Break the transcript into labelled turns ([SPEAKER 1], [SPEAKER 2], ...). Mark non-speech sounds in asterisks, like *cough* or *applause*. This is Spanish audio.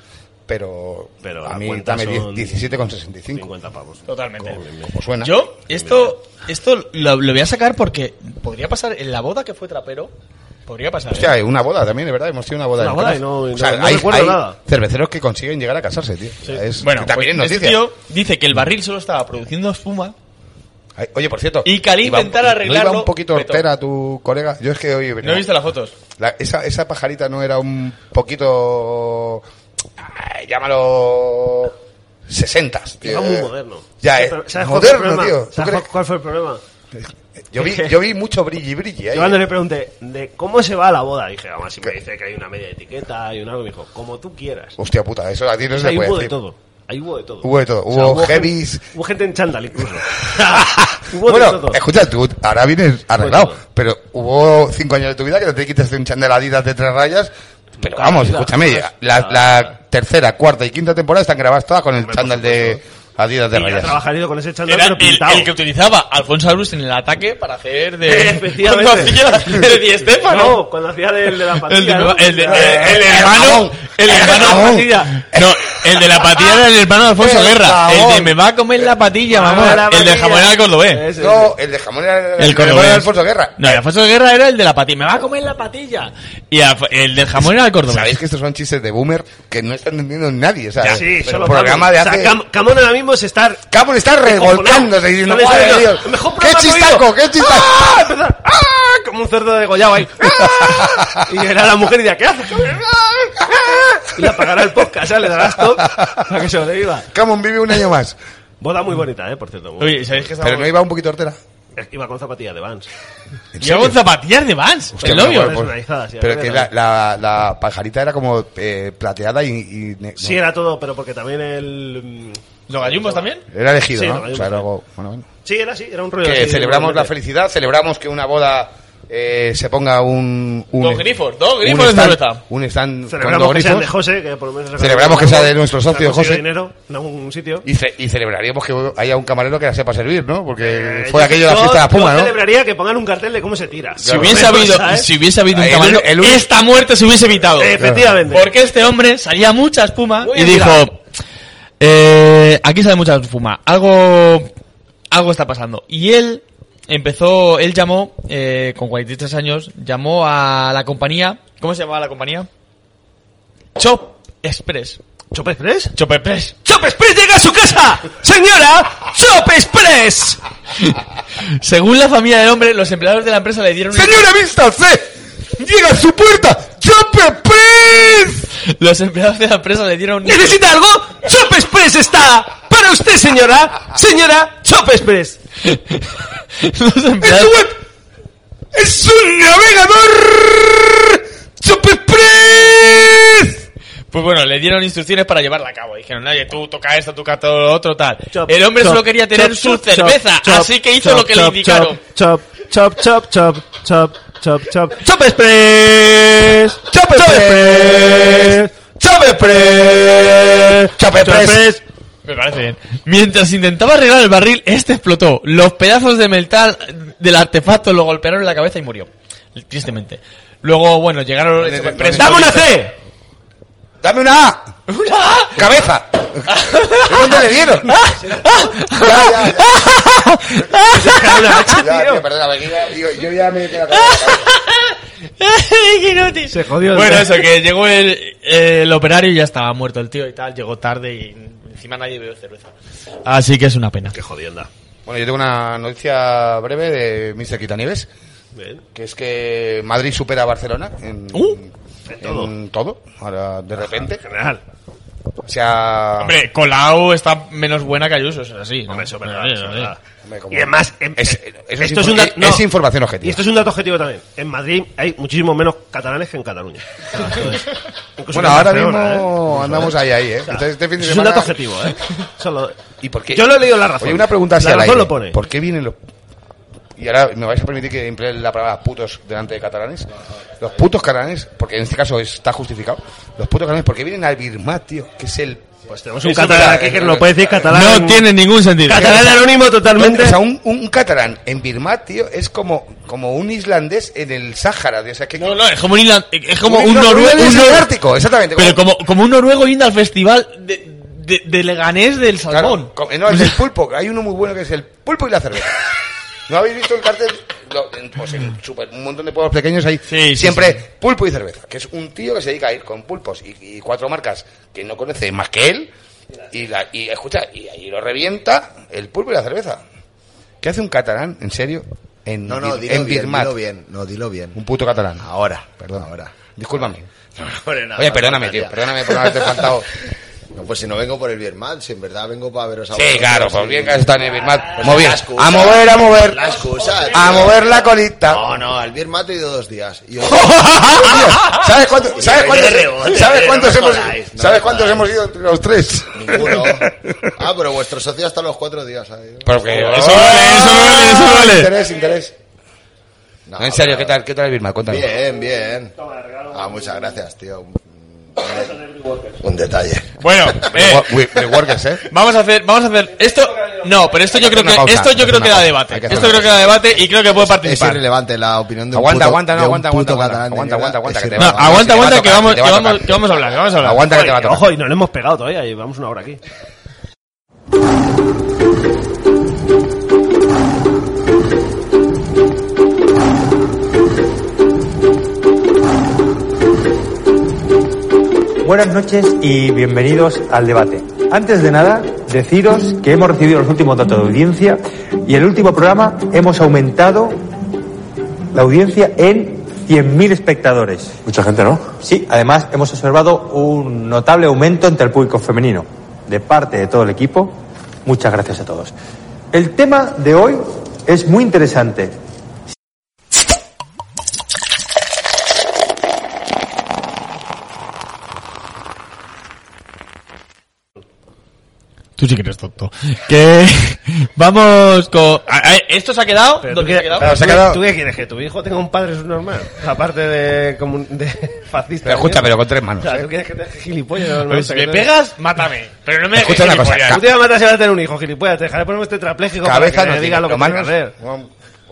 [SPEAKER 1] pero,
[SPEAKER 2] Pero
[SPEAKER 1] a
[SPEAKER 2] la
[SPEAKER 1] mí
[SPEAKER 2] cuenta
[SPEAKER 1] dame
[SPEAKER 2] son
[SPEAKER 1] 17,65.
[SPEAKER 2] 50 pavos.
[SPEAKER 3] totalmente.
[SPEAKER 1] Como suena.
[SPEAKER 3] Yo esto esto lo, lo voy a sacar porque podría pasar en la boda que fue trapero podría pasar. ¿eh?
[SPEAKER 1] Hostia, una boda también, de verdad. Hemos tenido una boda.
[SPEAKER 2] Una
[SPEAKER 1] en
[SPEAKER 2] boda
[SPEAKER 1] Canarias.
[SPEAKER 2] y no- y
[SPEAKER 1] o sea,
[SPEAKER 2] no- no
[SPEAKER 1] hay,
[SPEAKER 2] recuerdo
[SPEAKER 1] hay
[SPEAKER 2] nada.
[SPEAKER 1] cerveceros que consiguen llegar a casarse, tío. O sea, es,
[SPEAKER 3] Bueno,
[SPEAKER 1] que también
[SPEAKER 3] pues,
[SPEAKER 1] es
[SPEAKER 3] este
[SPEAKER 1] noticia.
[SPEAKER 3] tío dice que el barril solo estaba produciendo espuma
[SPEAKER 1] Ay, Oye, por cierto.
[SPEAKER 3] Y Cali
[SPEAKER 1] iba un
[SPEAKER 3] intentar
[SPEAKER 1] po- ¿no
[SPEAKER 3] arreglarlo,
[SPEAKER 1] iba un poquito
[SPEAKER 3] petó.
[SPEAKER 1] hortera tu colega. Yo es que hoy.
[SPEAKER 3] No he visto las fotos.
[SPEAKER 1] La- esa, esa pajarita no era un poquito. ay, llámalo. Sesentas. tío.
[SPEAKER 2] Va muy moderno.
[SPEAKER 1] Ya,
[SPEAKER 2] ¿Sabes
[SPEAKER 1] eh,
[SPEAKER 2] cuál fue el
[SPEAKER 1] moderno,
[SPEAKER 2] problema?
[SPEAKER 1] tío. ¿Tú
[SPEAKER 2] ¿Sabes
[SPEAKER 1] crees?
[SPEAKER 2] cuál fue el problema? *laughs*
[SPEAKER 1] Yo vi, yo vi mucho brilli brilli ahí.
[SPEAKER 2] Yo cuando le pregunté de cómo se va a la boda, dije, además si me dice que hay una media etiqueta, hay un algo, me dijo, como tú quieras.
[SPEAKER 1] Hostia puta, eso a ti no
[SPEAKER 2] O
[SPEAKER 1] se
[SPEAKER 2] sea,
[SPEAKER 1] le
[SPEAKER 2] ahí
[SPEAKER 1] puede
[SPEAKER 2] hubo de
[SPEAKER 1] decir.
[SPEAKER 2] todo. Ahí hubo de todo.
[SPEAKER 1] Hubo de todo.
[SPEAKER 2] O sea,
[SPEAKER 1] Hubo
[SPEAKER 2] gen-
[SPEAKER 1] heavies.
[SPEAKER 2] Hubo gente en chándal
[SPEAKER 1] *laughs*
[SPEAKER 2] incluso. hubo de
[SPEAKER 1] Bueno,
[SPEAKER 2] todo.
[SPEAKER 1] escucha, tú ahora vienes arreglado,
[SPEAKER 2] Pues todo.
[SPEAKER 1] pero hubo cinco años de tu vida que no te quites de un chandel Adidas de tres rayas. Pero
[SPEAKER 2] Nunca en
[SPEAKER 1] vamos,
[SPEAKER 2] mi vida.
[SPEAKER 1] escúchame,
[SPEAKER 2] Jamás.
[SPEAKER 1] la,
[SPEAKER 2] Nada,
[SPEAKER 1] la
[SPEAKER 2] nada.
[SPEAKER 1] tercera, cuarta y quinta temporada están grabadas todas con el
[SPEAKER 2] Hombre,
[SPEAKER 1] chándal
[SPEAKER 2] por
[SPEAKER 1] de Adidas de
[SPEAKER 2] Y ha
[SPEAKER 1] rayas.
[SPEAKER 2] trabajado con ese chándal
[SPEAKER 3] Era
[SPEAKER 2] pero
[SPEAKER 3] el,
[SPEAKER 2] pintado. *laughs*
[SPEAKER 3] el que utilizaba Alfonso Arus en el ataque para hacer de. *laughs*
[SPEAKER 2] Efectivamente.
[SPEAKER 3] Cuando hacía de
[SPEAKER 2] *laughs*
[SPEAKER 3] Di Stéfano.
[SPEAKER 2] No, cuando hacía del de la
[SPEAKER 3] El, de,
[SPEAKER 2] patilla. ¿no?
[SPEAKER 3] el de-
[SPEAKER 2] Eh,
[SPEAKER 3] el
[SPEAKER 1] el
[SPEAKER 3] hermano.
[SPEAKER 1] jamón.
[SPEAKER 3] El
[SPEAKER 1] El
[SPEAKER 3] hermano.
[SPEAKER 1] jamón.
[SPEAKER 2] patilla.
[SPEAKER 3] No, el de la patilla era el hermano de Alfonso
[SPEAKER 1] El
[SPEAKER 3] Guerra. El de
[SPEAKER 1] jamón.
[SPEAKER 3] me va a comer la patilla,
[SPEAKER 2] Ah, la
[SPEAKER 3] mamá. El de
[SPEAKER 2] patilla.
[SPEAKER 3] jamón era el cordobés.
[SPEAKER 2] Ese, ese.
[SPEAKER 1] No, el de jamón era el,
[SPEAKER 3] cordobés.
[SPEAKER 1] de Alfonso Guerra.
[SPEAKER 3] No, el Alfonso Guerra era el de la patilla. Me va a comer la patilla. Y Alf- el del jamón era el cordobés.
[SPEAKER 1] Sabéis que estos son chistes de boomer que no está entendiendo nadie, ¿sabes?
[SPEAKER 2] Sí,
[SPEAKER 1] Pero
[SPEAKER 2] solo
[SPEAKER 1] el programa de
[SPEAKER 2] Camon. O
[SPEAKER 1] hace...
[SPEAKER 2] sea, Cam- Camon ahora mismo se está
[SPEAKER 1] Camon está revolcándose diciendo,
[SPEAKER 2] Está
[SPEAKER 1] "Madre de
[SPEAKER 2] diciendo,
[SPEAKER 1] Dios,
[SPEAKER 2] "El mejor
[SPEAKER 1] ¡Qué
[SPEAKER 2] programa que he
[SPEAKER 1] chistaco,
[SPEAKER 2] oído".
[SPEAKER 1] qué chistaco!
[SPEAKER 2] ¡Ah! Empezar, ¡ah! Como un cerdo degollado
[SPEAKER 1] *laughs*
[SPEAKER 2] ahí. ¡Ah! Y era la mujer y decía, ¿qué haces? cabrón? ¡Ah! Y le apagará el podcast, ¿sabes? Le darás
[SPEAKER 1] *laughs*
[SPEAKER 2] top para que sobreviva.
[SPEAKER 1] Camon vive un año más.
[SPEAKER 2] Boda muy bonita, ¿eh? Por cierto. muy-
[SPEAKER 3] Oye, ¿sabéis que
[SPEAKER 1] Pero no iba un poquito hortera.
[SPEAKER 2] Iba con zapatillas de Vans.
[SPEAKER 3] Yo con zapatillas de Vans.
[SPEAKER 1] Hostia,
[SPEAKER 3] El
[SPEAKER 1] no,
[SPEAKER 3] novio.
[SPEAKER 1] bueno, pues-
[SPEAKER 2] Personalizadas, sí,
[SPEAKER 1] pero
[SPEAKER 2] a
[SPEAKER 1] que
[SPEAKER 2] ver,
[SPEAKER 1] la,
[SPEAKER 2] a
[SPEAKER 1] la, la pajarita era como eh, plateada y... y ne-
[SPEAKER 2] Sí,
[SPEAKER 1] no.
[SPEAKER 2] era todo, pero porque también el... mm,
[SPEAKER 3] ¿Los gallumbos también?
[SPEAKER 1] Era elegido,
[SPEAKER 2] Sí,
[SPEAKER 1] ¿no?
[SPEAKER 2] no, hay
[SPEAKER 1] O sea,
[SPEAKER 2] un-
[SPEAKER 1] era algo- bueno, bueno.
[SPEAKER 2] Sí, era así, era un rollo
[SPEAKER 1] Que
[SPEAKER 2] así,
[SPEAKER 1] celebramos la
[SPEAKER 2] igualmente.
[SPEAKER 1] felicidad, celebramos que una boda eh, se ponga un, un...
[SPEAKER 3] Dos grifos, dos
[SPEAKER 1] un
[SPEAKER 3] grifos de
[SPEAKER 1] stand-
[SPEAKER 3] cerveza.
[SPEAKER 1] Un stand con
[SPEAKER 2] Celebramos
[SPEAKER 1] dos
[SPEAKER 2] que sea de
[SPEAKER 1] grifos.
[SPEAKER 2] José, que por lo menos...
[SPEAKER 1] Celebramos que sea de nuestro
[SPEAKER 2] Se ha
[SPEAKER 1] socio,
[SPEAKER 2] conseguido
[SPEAKER 1] José.
[SPEAKER 2] dinero en algún sitio.
[SPEAKER 1] Y, ce- y celebraríamos que haya un camarero que la sepa servir, ¿no? Porque
[SPEAKER 2] Eh,
[SPEAKER 1] fue
[SPEAKER 2] yo-
[SPEAKER 1] aquello de la
[SPEAKER 2] yo-
[SPEAKER 1] fiesta de la puma,
[SPEAKER 2] yo
[SPEAKER 1] ¿no?
[SPEAKER 2] celebraría que pongan un cartel de cómo se tira.
[SPEAKER 3] Si hubiese habido,
[SPEAKER 2] eh,
[SPEAKER 3] si hubiese habido un
[SPEAKER 1] El-
[SPEAKER 3] camarero,
[SPEAKER 1] el único-
[SPEAKER 3] esta muerte se hubiese evitado.
[SPEAKER 2] Efectivamente.
[SPEAKER 3] Porque este hombre salía mucha espuma
[SPEAKER 2] Muy
[SPEAKER 3] y
[SPEAKER 2] bien
[SPEAKER 3] dijo, eh, aquí sale mucha espuma, algo, algo está pasando. Y él empezó, él llamó, eh, con 43 años, llamó a la compañía, ¿cómo se llamaba la compañía? Chop Express.
[SPEAKER 2] ¿Chop Express?
[SPEAKER 3] Chop Express.
[SPEAKER 2] ¡Chop Express llega a su casa! ¡Señora! ¡Chop Express!
[SPEAKER 3] *laughs* Según la familia del hombre, los empleados de la empresa le dieron...
[SPEAKER 1] ¡Señora vista, C! ¡Llega a su puerta! ¡Chope Pez!
[SPEAKER 3] Los empleados de la empresa le dieron...
[SPEAKER 2] ¿Necesita algo? ¡Chop Express está! ¡Para usted, señora! ¡Señora! ¡Chop Express!
[SPEAKER 3] *laughs* los
[SPEAKER 1] ¡Es
[SPEAKER 3] empleados...
[SPEAKER 1] su web! ¡Es un navegador! ¡Chope Express!
[SPEAKER 3] Pues bueno, le dieron instrucciones para llevarla a cabo. Dijeron, oye, tú toca esto, toca todo lo otro, tal.
[SPEAKER 2] Chop,
[SPEAKER 3] el hombre
[SPEAKER 2] chop,
[SPEAKER 3] solo quería tener
[SPEAKER 2] chop,
[SPEAKER 3] su
[SPEAKER 2] chop,
[SPEAKER 3] cerveza,
[SPEAKER 2] chop,
[SPEAKER 3] así que hizo
[SPEAKER 2] chop,
[SPEAKER 3] lo que le
[SPEAKER 2] chop,
[SPEAKER 3] indicaron.
[SPEAKER 2] Chop, chop, chop, chop, chop, chop, chop. ¡Chop Express!
[SPEAKER 1] ¡Chop Express! ¡Chope Express! ¡Chope Express!
[SPEAKER 3] Me parece bien. Mientras intentaba arreglar el barril, este explotó. Los pedazos de metal del artefacto lo golpearon en la cabeza y murió. Tristemente. Luego, bueno, llegaron los
[SPEAKER 1] ¿Dónde-
[SPEAKER 3] expresos.
[SPEAKER 2] ¡Dame una C!
[SPEAKER 1] ¡Dame una A! *laughs* ¡Cabeza! ¿De dónde le *laughs* dieron? Ya, ya, ya. Ya, tío, perdóname, que ya- digo, yo ya me he quedado...
[SPEAKER 3] ¡Qué inútil!
[SPEAKER 2] Se jodió el
[SPEAKER 3] Bueno,
[SPEAKER 2] tío.
[SPEAKER 3] eso, que llegó el, eh, el operario y ya estaba muerto el tío y tal. Llegó tarde y encima nadie bebió cerveza. Así que es una pena.
[SPEAKER 2] ¡Qué jodienda!
[SPEAKER 1] Bueno, yo tengo una noticia breve de Mr. Quitanieves, que es que Madrid supera a Barcelona en,
[SPEAKER 3] Uh,
[SPEAKER 1] en todo. Ahora, de repente.
[SPEAKER 2] General.
[SPEAKER 1] O sea...
[SPEAKER 3] Ah. Hombre, Colau está menos buena que Ayuso, eso es así. ¿no?
[SPEAKER 2] Hombre, eso es
[SPEAKER 3] Pero,
[SPEAKER 2] verdad,
[SPEAKER 3] oye,
[SPEAKER 2] eso es
[SPEAKER 3] oye.
[SPEAKER 2] verdad.
[SPEAKER 1] Hombre, como-
[SPEAKER 2] Y además, em-
[SPEAKER 1] Es-
[SPEAKER 2] eh,
[SPEAKER 1] eso es infor- eh, es información objetiva.
[SPEAKER 2] Y esto es un dato objetivo también. En Madrid hay muchísimo menos catalanes que en Cataluña. Entonces, incluso
[SPEAKER 1] Bueno,
[SPEAKER 2] en
[SPEAKER 1] ahora mismo
[SPEAKER 2] Barcelona, Pues ¿eh?
[SPEAKER 1] andamos ahí, ahí, ¿eh? Entonces, este fin de
[SPEAKER 2] Eso es un dato
[SPEAKER 1] semana-
[SPEAKER 2] objetivo, ¿eh? Eso lo-
[SPEAKER 1] ¿Y por qué?
[SPEAKER 2] Yo lo he leído en la razón.
[SPEAKER 1] Oye, una pregunta así
[SPEAKER 2] la
[SPEAKER 1] al
[SPEAKER 2] razón
[SPEAKER 1] aire.
[SPEAKER 2] lo pone.
[SPEAKER 1] ¿Por qué vienen los... Y ahora me vais a permitir que emplee la palabra putos delante de catalanes. Los putos catalanes, porque en este caso está justificado. Los putos catalanes, ¿por qué vienen al Birmat, tío? Que es el...
[SPEAKER 2] Pues tenemos un
[SPEAKER 1] Eso
[SPEAKER 2] catalán
[SPEAKER 1] está-
[SPEAKER 2] aquí que no puede decir catalán.
[SPEAKER 3] No tiene ningún sentido.
[SPEAKER 2] Catalán anónimo totalmente.
[SPEAKER 1] O sea, un, un catalán en Birmat, tío, es como, como un islandés en el Sáhara. tío. O sea, que,
[SPEAKER 3] No, no, es como un, isla- es como un,
[SPEAKER 1] noruego
[SPEAKER 3] noruego.
[SPEAKER 1] en
[SPEAKER 3] un
[SPEAKER 1] el
[SPEAKER 3] nor-
[SPEAKER 1] Ártico, exactamente.
[SPEAKER 3] pero como, como un noruego yendo al festival de, de, de Leganés del
[SPEAKER 1] Claro,
[SPEAKER 3] Salmón.
[SPEAKER 1] co- no,
[SPEAKER 3] *laughs*
[SPEAKER 1] es el pulpo. Hay uno muy bueno que es el pulpo y la cerveza. ¿No habéis visto el cartel? Lo- en- pues en super- un montón de pueblos pequeños hay
[SPEAKER 3] Sí, sí,
[SPEAKER 1] siempre
[SPEAKER 3] sí.
[SPEAKER 1] pulpo y cerveza. Que es un tío que se dedica a ir con pulpos y, y cuatro marcas que no conoce más que él. Y, la, y escucha, y ahí lo revienta el pulpo y la cerveza. ¿Qué hace un catalán, en serio? En,
[SPEAKER 4] No, no,
[SPEAKER 1] Bir-
[SPEAKER 4] dilo,
[SPEAKER 1] en
[SPEAKER 4] bien,
[SPEAKER 1] Birmat.
[SPEAKER 4] dilo bien. No, dilo bien.
[SPEAKER 1] Un puto catalán.
[SPEAKER 4] Ahora,
[SPEAKER 1] Perdón.
[SPEAKER 4] Ahora.
[SPEAKER 1] Discúlpame.
[SPEAKER 4] No, hombre, nada,
[SPEAKER 1] Oye, perdóname,
[SPEAKER 4] faltaría.
[SPEAKER 1] tío. Perdóname por haberte
[SPEAKER 4] *laughs*
[SPEAKER 1] faltado.
[SPEAKER 4] No, pues si no vengo por el Birmat, si en verdad vengo para veros a
[SPEAKER 1] Sí, claro, pues bien que has estado en el Birmat.
[SPEAKER 4] Pues
[SPEAKER 1] Muy bien.
[SPEAKER 4] la excusa.
[SPEAKER 1] A mover, a mover.
[SPEAKER 4] La excusa.
[SPEAKER 1] A mover la colita.
[SPEAKER 4] No, no, al Birmat he ido dos días. *laughs* Y yo-
[SPEAKER 1] ¿Sabes cuánto- sabes
[SPEAKER 4] Oye,
[SPEAKER 1] cuántos,
[SPEAKER 4] de rebote,
[SPEAKER 1] sabes
[SPEAKER 4] no
[SPEAKER 1] cuántos
[SPEAKER 4] me
[SPEAKER 1] hemos,
[SPEAKER 4] jodáis, no
[SPEAKER 1] sabes
[SPEAKER 4] me
[SPEAKER 1] cuántos
[SPEAKER 4] jodáis.
[SPEAKER 1] hemos ido entre los tres? *laughs*
[SPEAKER 4] Ninguno. Ah, pero vuestro socio hasta los cuatro días ha ido.
[SPEAKER 1] Porque
[SPEAKER 2] Eso vale, eso vale, eso vale.
[SPEAKER 1] Interés, interés.
[SPEAKER 4] No,
[SPEAKER 1] en serio, ¿qué
[SPEAKER 4] pero-
[SPEAKER 1] tal, qué tal el Birma? Cuéntanos.
[SPEAKER 4] Bien, bien. Ah, muchas gracias, tío. Un, un detalle.
[SPEAKER 3] Bueno, eh,
[SPEAKER 1] Wo- wi- The Workers, ¿eh?
[SPEAKER 3] Vamos a hacer, vamos a hacer esto. No, pero esto yo creo
[SPEAKER 1] Una
[SPEAKER 3] que
[SPEAKER 1] pausa,
[SPEAKER 3] esto yo
[SPEAKER 1] hay que
[SPEAKER 3] creo
[SPEAKER 1] hacer
[SPEAKER 3] que da
[SPEAKER 1] una
[SPEAKER 3] debate.
[SPEAKER 1] pausa, hay que hacer
[SPEAKER 3] Esto
[SPEAKER 1] una
[SPEAKER 3] creo que da debate y creo que puede
[SPEAKER 4] *laughs* Es
[SPEAKER 3] participar.
[SPEAKER 4] irrelevante la opinión de un
[SPEAKER 1] Aguanta,
[SPEAKER 4] puto-
[SPEAKER 1] aguanta, no,
[SPEAKER 4] de un
[SPEAKER 1] aguanta,
[SPEAKER 4] puto
[SPEAKER 1] aguanta,
[SPEAKER 4] catalán de
[SPEAKER 1] aguanta,
[SPEAKER 4] mierda.
[SPEAKER 1] aguanta,
[SPEAKER 4] Es
[SPEAKER 1] que te
[SPEAKER 3] No,
[SPEAKER 4] irrelevante.
[SPEAKER 1] va-
[SPEAKER 3] aguanta,
[SPEAKER 1] te va a
[SPEAKER 3] aguanta, que
[SPEAKER 1] tocar,
[SPEAKER 3] vamos,
[SPEAKER 1] te va a
[SPEAKER 3] que vamos,
[SPEAKER 1] tocar.
[SPEAKER 3] que vamos a hablar, que vamos a hablar.
[SPEAKER 1] Aguanta que te va a tocar.
[SPEAKER 2] Ojo, y no le hemos pegado todavía, llevamos una hora aquí.
[SPEAKER 5] Buenas noches y bienvenidos al debate. Antes de nada, deciros que hemos recibido los últimos datos de audiencia y el último programa hemos aumentado la audiencia en 100.000 espectadores. Mucha gente, ¿no? Sí, además hemos observado un notable aumento entre el público femenino. De parte de todo el equipo, muchas gracias a todos. El tema de hoy es muy interesante.
[SPEAKER 3] Tú sí que eres tonto. Que *laughs* vamos con. a- a- ¿Esto se ha quedado?
[SPEAKER 2] Pero
[SPEAKER 3] ¿Dónde
[SPEAKER 2] tú
[SPEAKER 3] se ha
[SPEAKER 2] qué-
[SPEAKER 3] quedado?
[SPEAKER 1] Claro, se ha
[SPEAKER 2] ¿tú-
[SPEAKER 1] quedado-
[SPEAKER 2] ¿Tú qué quieres? ¿Que tu hijo tenga un padre subnormal? Aparte de, comun- de *laughs* fascista.
[SPEAKER 1] Pero escucha,
[SPEAKER 2] ¿no?
[SPEAKER 1] pero con tres manos.
[SPEAKER 2] O sea,
[SPEAKER 1] ¿eh?
[SPEAKER 2] ¿tú quieres que te gilipollas? No, no,
[SPEAKER 3] Pero
[SPEAKER 2] no
[SPEAKER 3] Pues si
[SPEAKER 2] sé
[SPEAKER 3] me
[SPEAKER 2] qué-
[SPEAKER 3] pegas, mátame. Pero no me dejes
[SPEAKER 1] Escucha una cosa,
[SPEAKER 3] gilipollas.
[SPEAKER 2] Tú te vas a matar si vas a tener un hijo, gilipollas. Te dejaré ponerme este trapléjico para que
[SPEAKER 1] Cabeza
[SPEAKER 2] me
[SPEAKER 1] no
[SPEAKER 2] digas
[SPEAKER 1] digas
[SPEAKER 2] lo que tengo que hacer.